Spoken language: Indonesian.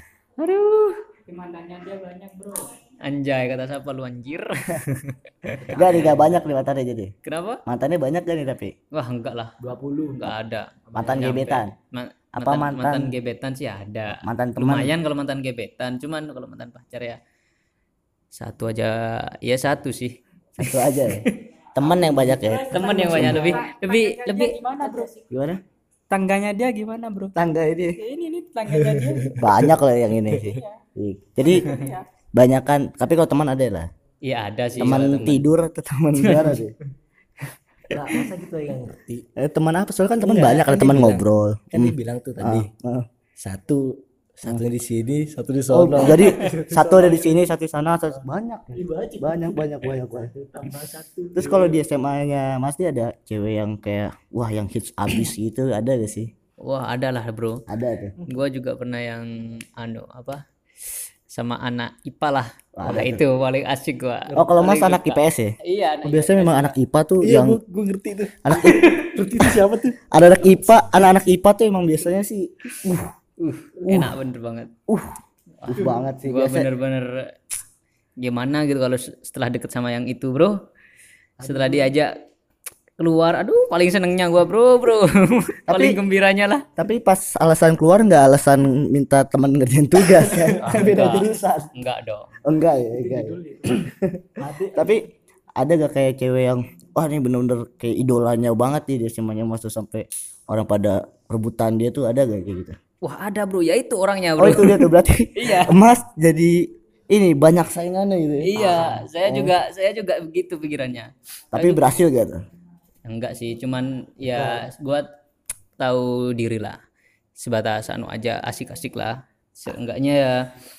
aduh anjay kata siapa lu anjir Gak nih gak banyak nih mantannya jadi kenapa mantannya banyak gak nih tapi wah enggak lah 20 enggak ada mantan Nyampe. gebetan Ma- Apa mantan, mantan? mantan gebetan sih ada mantan teman lumayan kalau mantan gebetan cuman kalau mantan pacar ya satu aja ya satu sih satu aja ya teman yang banyak ya temen yang banyak lebih lebih lebih gimana bro gimana tangganya dia gimana bro tangga ini Ya, ini ini tangganya dia banyak loh yang ini sih Iya. jadi banyakan tapi kalau teman ada lah iya ada sih teman kalau temen. tidur atau teman biara sih nah masa gitu yang ngerti eh, teman Hmm. apa soalnya kan teman Enggak, banyak kan ada dia teman bilang- ngobrol kan dia bilang tuh tadi Ah, ah. satu Satu di sini, satu di Oh, sana. jadi satu ada di sini, satu di sana, satu banyak. Banyak, banyak, banyak, banyak. Terus kalau di SMA-nya Mas dia ada cewek yang kayak wah yang hits abis gitu ada gak sih? Wah, adalah, Bro. Ada tuh. Gua juga pernah yang anu apa? sama anak IPA lah. Wah, Ada itu paling asik gua. Oh, kalau Mas Paling anak suka. IPS ya? Iya, anak IPA. Biasanya memang anak IPA tuh Iya, yang gua, gua ngerti tuh. anak Ngerti itu siapa tuh? ada anak IPA, anak-anak IPA tuh emang biasanya sih uh, enak bener banget. uh, Ah. uh banget sih gua biasa. bener-bener gimana gitu kalau se- setelah deket sama yang itu bro setelah diajak keluar aduh paling senengnya gua bro bro paling gembiranya lah Tapi pas alasan keluar nggak alasan minta teman ngerjain tugas ya. Beda jurusan. Ah, enggak dong Oh, enggak ya, enggak. ya. Tapi ada gak kayak cewek yang wah ini bener-bener kayak idolanya banget nih dia semuanya masuk sampai orang pada rebutan dia tuh ada gak kayak gitu? wah ada bro ya itu orangnya Oh bro itu dia tuh berarti Iya. emas jadi ini banyak saingannya gitu. ya? iya saya juga saya juga begitu pikirannya Tapi berhasil gak tuh? Iya. enggak sih cuman ya gua tahu diri lah sebatas anu aja asik-asik lah seenggaknya ya